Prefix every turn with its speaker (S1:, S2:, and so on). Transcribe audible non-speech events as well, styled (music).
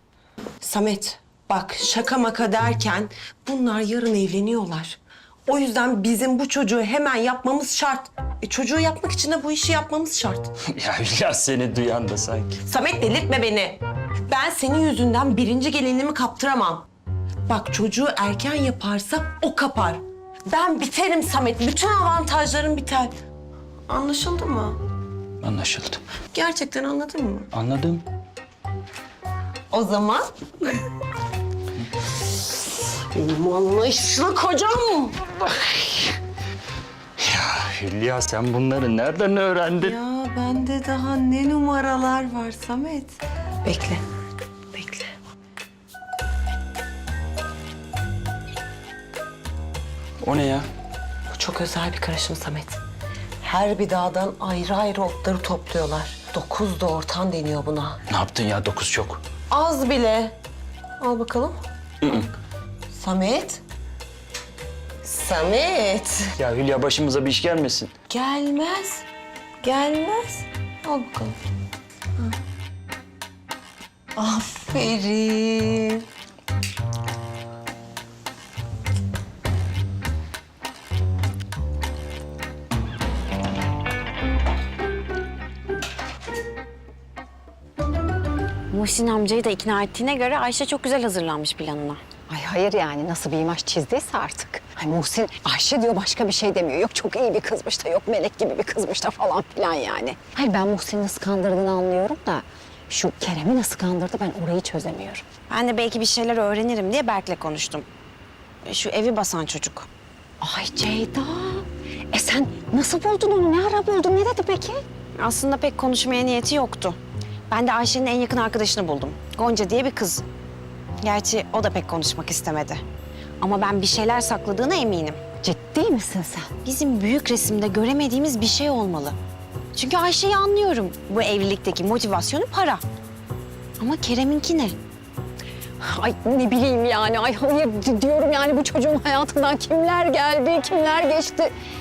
S1: Samet, bak şaka maka derken bunlar yarın evleniyorlar. O yüzden bizim bu çocuğu hemen yapmamız şart. E, çocuğu yapmak için de bu işi yapmamız şart. (laughs)
S2: Ya Hülya seni duyan da sanki.
S1: Samet delirtme beni. Ben senin yüzünden birinci gelinimi kaptıramam. Bak çocuğu erken yaparsa o kapar. Ben biterim Samet. Bütün avantajlarım biter. Anlaşıldı mı?
S2: Anlaşıldı.
S1: Gerçekten anladın mı?
S2: Anladım.
S1: O zaman... Benim anlayışlı kocam.
S2: Ya Hülya sen bunları nereden öğrendin?
S1: Ya bende daha ne numaralar var Samet. Bekle, bekle.
S2: O ne ya?
S1: Bu çok özel bir karışım Samet. Her bir dağdan ayrı ayrı otları topluyorlar. Dokuz doğurtan deniyor buna.
S2: Ne yaptın ya? Dokuz çok.
S1: Az bile. Al bakalım. Samet. Samet.
S2: Ya Hülya başımıza bir iş gelmesin.
S1: Gelmez. Gelmez. Al bakalım. Al. Aferin.
S3: Muhsin amcayı da ikna ettiğine göre Ayşe çok güzel hazırlanmış planına.
S4: Ay hayır yani nasıl bir imaj çizdiyse artık. Ay Muhsin Ayşe diyor başka bir şey demiyor. Yok çok iyi bir kızmış da yok melek gibi bir kızmış da falan filan yani. Hayır ben Muhsin'i nasıl kandırdığını anlıyorum da şu Kerem'i nasıl kandırdı ben orayı çözemiyorum.
S3: Ben de belki bir şeyler öğrenirim diye Berk'le konuştum. Şu evi basan çocuk.
S4: Ay Ceyda. E sen nasıl buldun onu? Ne ara buldun? Ne dedi peki?
S3: Aslında pek konuşmaya niyeti yoktu. Ben de Ayşe'nin en yakın arkadaşını buldum. Gonca diye bir kız. Gerçi o da pek konuşmak istemedi. Ama ben bir şeyler sakladığına eminim.
S4: Ciddi misin sen?
S3: Bizim büyük resimde göremediğimiz bir şey olmalı. Çünkü Ayşe'yi anlıyorum. Bu evlilikteki motivasyonu para. Ama Kerem'inki ne?
S4: Ay ne bileyim yani. Ay hayır di- diyorum yani bu çocuğun hayatından kimler geldi, kimler geçti.